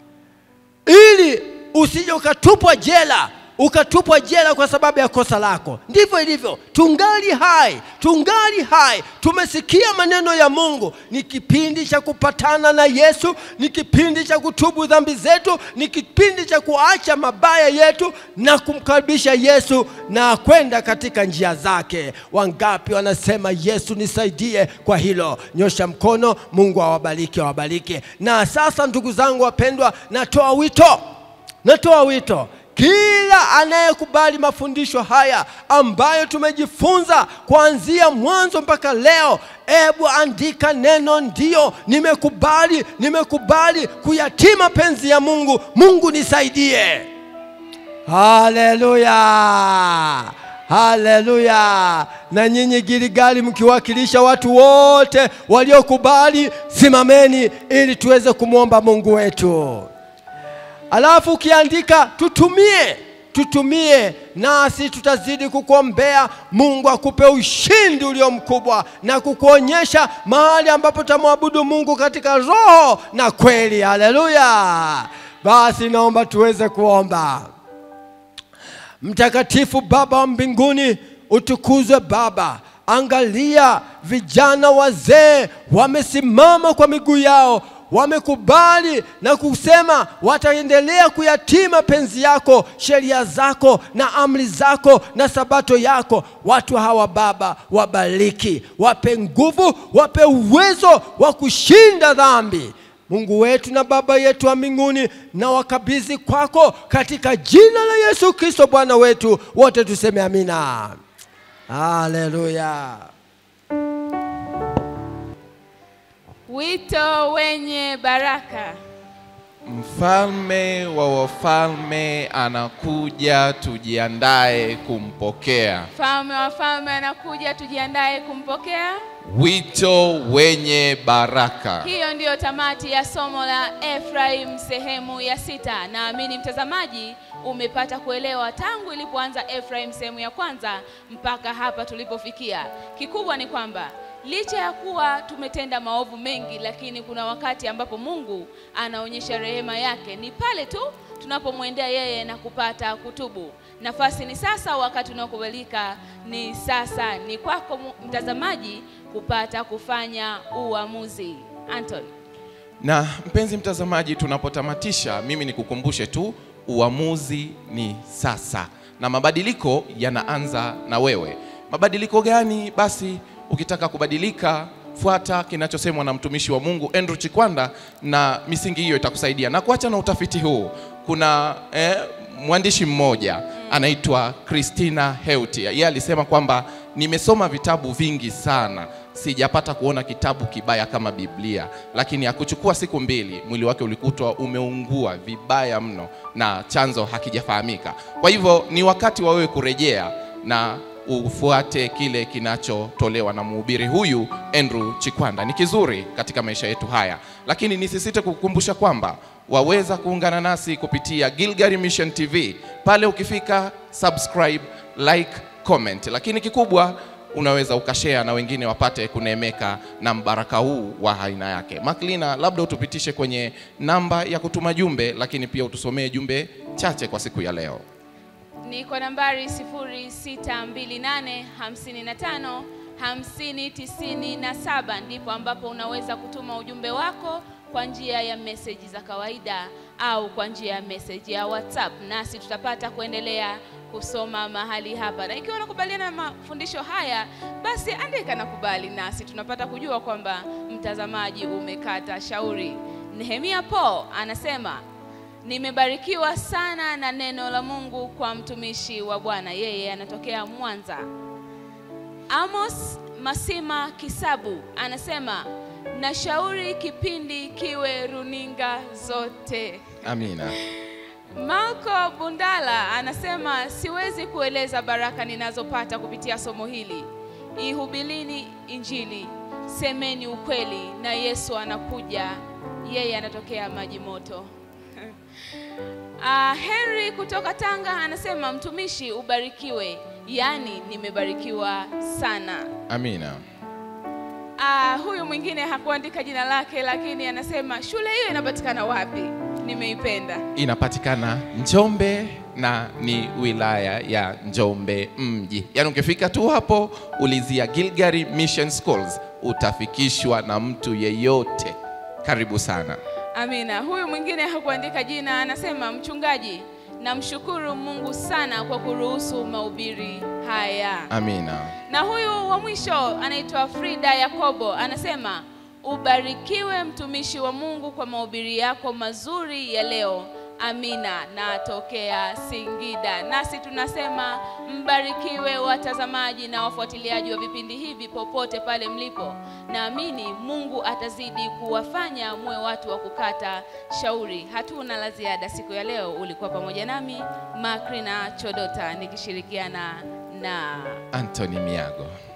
ili usije ukatupwa jela ukatupwa jela kwa sababu ya kosa lako. Ndivyo ilivyo, tungali hai, tungali hai, tumesikia maneno ya Mungu. Ni kipindi cha kupatana na Yesu, ni kipindi cha kutubu dhambi zetu, ni kipindi cha kuacha mabaya yetu na kumkaribisha Yesu na kwenda katika njia zake. Wangapi wanasema Yesu nisaidie kwa hilo? Nyosha mkono. Mungu awabariki, awabariki. Na sasa ndugu zangu wapendwa, natoa wito natoa wito kila anayekubali mafundisho haya ambayo tumejifunza kuanzia mwanzo mpaka leo, ebu andika neno ndio, nimekubali, nimekubali kuyatii mapenzi ya Mungu. Mungu nisaidie. Haleluya, haleluya! Na nyinyi Giligali, mkiwakilisha watu wote waliokubali, simameni ili tuweze kumwomba Mungu wetu. Alafu ukiandika tutumie, tutumie, nasi tutazidi kukuombea. Mungu akupe ushindi ulio mkubwa na kukuonyesha mahali ambapo tamwabudu Mungu katika roho na kweli. Haleluya! Basi naomba tuweze kuomba. Mtakatifu Baba wa mbinguni, utukuzwe Baba. Angalia vijana wazee wamesimama kwa miguu yao, wamekubali na kusema wataendelea kuyatii mapenzi yako, sheria zako na amri zako na sabato yako. Watu hawa Baba, wabariki, wape nguvu, wape uwezo wa kushinda dhambi. Mungu wetu na Baba yetu wa mbinguni, na wakabidhi kwako katika jina la Yesu Kristo Bwana wetu, wote tuseme amina. Haleluya. Wito wenye baraka. Mfalme wa wafalme anakuja, tujiandae kumpokea. Mfalme wa wafalme anakuja, tujiandae kumpokea. Wito wenye baraka. Hiyo ndiyo tamati ya somo la Efraim sehemu ya sita. Naamini mtazamaji umepata kuelewa tangu ilipoanza Efraim sehemu ya kwanza mpaka hapa tulipofikia. Kikubwa ni kwamba licha ya kuwa tumetenda maovu mengi, lakini kuna wakati ambapo Mungu anaonyesha rehema yake, ni pale tu tunapomwendea yeye na kupata kutubu. Nafasi ni sasa, wakati unaokubalika ni sasa, ni kwako mtazamaji kupata kufanya uamuzi. Anton. Na mpenzi mtazamaji, tunapotamatisha, mimi nikukumbushe tu, uamuzi ni sasa, na mabadiliko yanaanza na wewe. Mabadiliko gani? Basi ukitaka kubadilika, fuata kinachosemwa na mtumishi wa Mungu Andrew Chikwanda, na misingi hiyo itakusaidia. Na kuacha na utafiti huu, kuna eh, mwandishi mmoja anaitwa Christina Heuti. Yeye alisema kwamba nimesoma vitabu vingi sana sijapata kuona kitabu kibaya kama Biblia, lakini hakuchukua siku mbili, mwili wake ulikutwa umeungua vibaya mno na chanzo hakijafahamika. Kwa hivyo ni wakati wa wewe kurejea na ufuate kile kinachotolewa na mhubiri huyu Andrew Chikwanda. Ni kizuri katika maisha yetu haya, lakini nisisite kukumbusha kwamba waweza kuungana nasi kupitia Gilgari Mission TV. Pale ukifika subscribe, like, comment, lakini kikubwa unaweza ukashare na wengine wapate kuneemeka na mbaraka huu wa aina yake. Maklina, labda utupitishe kwenye namba ya kutuma jumbe, lakini pia utusomee jumbe chache kwa siku ya leo. Ni kwa nambari 062855 5097 ndipo ambapo unaweza kutuma ujumbe wako kwa njia ya meseji za kawaida au kwa njia ya meseji ya WhatsApp, nasi tutapata kuendelea kusoma mahali hapa. Na ikiwa unakubaliana na mafundisho haya, basi andika na kubali, nasi tunapata kujua kwamba mtazamaji umekata shauri. Nehemia Paul anasema Nimebarikiwa sana na neno la Mungu kwa mtumishi wa Bwana. Yeye anatokea Mwanza. Amos Masima Kisabu anasema nashauri kipindi kiwe runinga zote. Amina. Marco Bundala anasema siwezi kueleza baraka ninazopata kupitia somo hili. Ihubilini Injili, semeni ukweli, na Yesu anakuja. Yeye anatokea maji moto. Uh, Henry kutoka Tanga anasema mtumishi ubarikiwe, yaani nimebarikiwa sana. Amina. Uh, huyu mwingine hakuandika jina lake, lakini anasema shule hiyo inapatikana wapi? Nimeipenda. Inapatikana Njombe na ni wilaya ya Njombe mji. Yaani ukifika tu hapo ulizia Gilgari Mission Schools utafikishwa na mtu yeyote. Karibu sana. Amina. Huyu mwingine hakuandika jina, anasema mchungaji, namshukuru Mungu sana kwa kuruhusu mahubiri haya. Amina. Na huyu wa mwisho anaitwa Frida Yakobo, anasema ubarikiwe mtumishi wa Mungu kwa mahubiri yako mazuri ya leo. Amina natokea Singida. Nasi tunasema mbarikiwe watazamaji na wafuatiliaji wa vipindi hivi popote pale mlipo. Naamini Mungu atazidi kuwafanya muwe watu wa kukata shauri. Hatuna la ziada siku ya leo. Ulikuwa pamoja nami Makrina Chodota nikishirikiana na Anthony Miago.